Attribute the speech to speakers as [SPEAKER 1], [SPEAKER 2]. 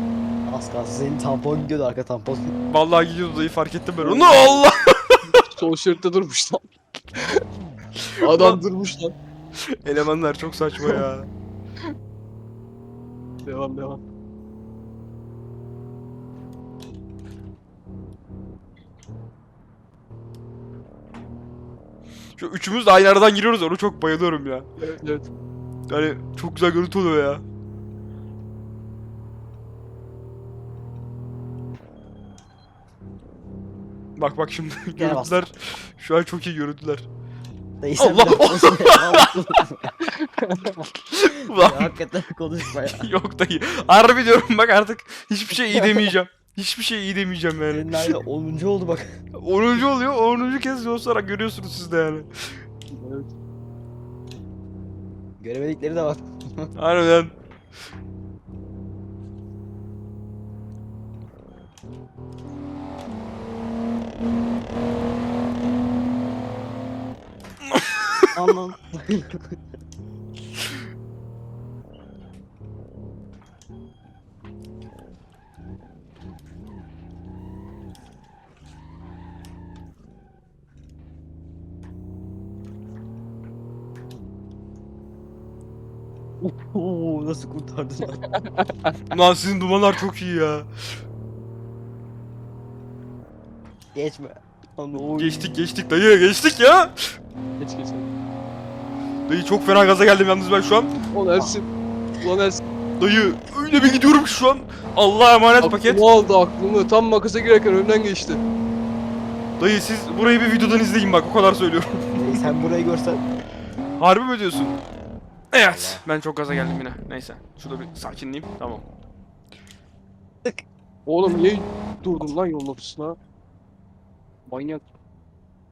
[SPEAKER 1] Az kalsın senin tampon gidiyordu arka tampon.
[SPEAKER 2] Vallahi gidiyordu dayı fark ettim ben onu. Allah!
[SPEAKER 3] Sol şeritte durmuş lan. Adam durmuş lan.
[SPEAKER 2] Elemanlar çok saçma ya.
[SPEAKER 3] Devam devam.
[SPEAKER 2] Şu üçümüz de aynı aradan giriyoruz onu çok bayılıyorum ya.
[SPEAKER 3] Evet evet.
[SPEAKER 2] Yani çok güzel görüntü oluyor ya. Bak bak şimdi
[SPEAKER 1] Gel
[SPEAKER 2] görüntüler şu an çok iyi görüntüler.
[SPEAKER 1] Dayı sen
[SPEAKER 2] Allah! Ulan
[SPEAKER 1] Ya Hakikaten konuşma ya.
[SPEAKER 2] yok dayı. Harbi diyorum bak artık hiçbir şey iyi demeyeceğim. Hiçbir şey iyi demeyeceğim yani.
[SPEAKER 1] Senin aynı 10. oldu bak.
[SPEAKER 2] 10. oluyor 10. kez sonra görüyorsunuz siz de yani.
[SPEAKER 3] evet.
[SPEAKER 1] Göremedikleri de var.
[SPEAKER 2] Harbiden.
[SPEAKER 1] Anladım. Oo nasıl kurtardın lan?
[SPEAKER 2] Lan sizin dumanlar çok iyi ya.
[SPEAKER 1] Geçme. Lan, oy.
[SPEAKER 2] Geçtik geçtik dayı geçtik ya.
[SPEAKER 3] Geç geç. hadi.
[SPEAKER 2] Dayı çok fena gaza geldim yalnız ben şu an.
[SPEAKER 3] Ulan Ersin. Ulan Ersin.
[SPEAKER 2] Dayı öyle bir gidiyorum ki şu an. Allah'a emanet paket.
[SPEAKER 3] Aklımı aldı aklımı. Tam makasa girerken önümden geçti.
[SPEAKER 2] Dayı siz burayı bir videodan izleyin bak o kadar söylüyorum.
[SPEAKER 1] Ey, Sen burayı görsen.
[SPEAKER 2] Harbi mi diyorsun? Evet. Ben çok gaza geldim yine. Neyse. Şurada bir sakinleyeyim. Tamam.
[SPEAKER 3] Oğlum niye durdun lan yolun ortasına? Manyak.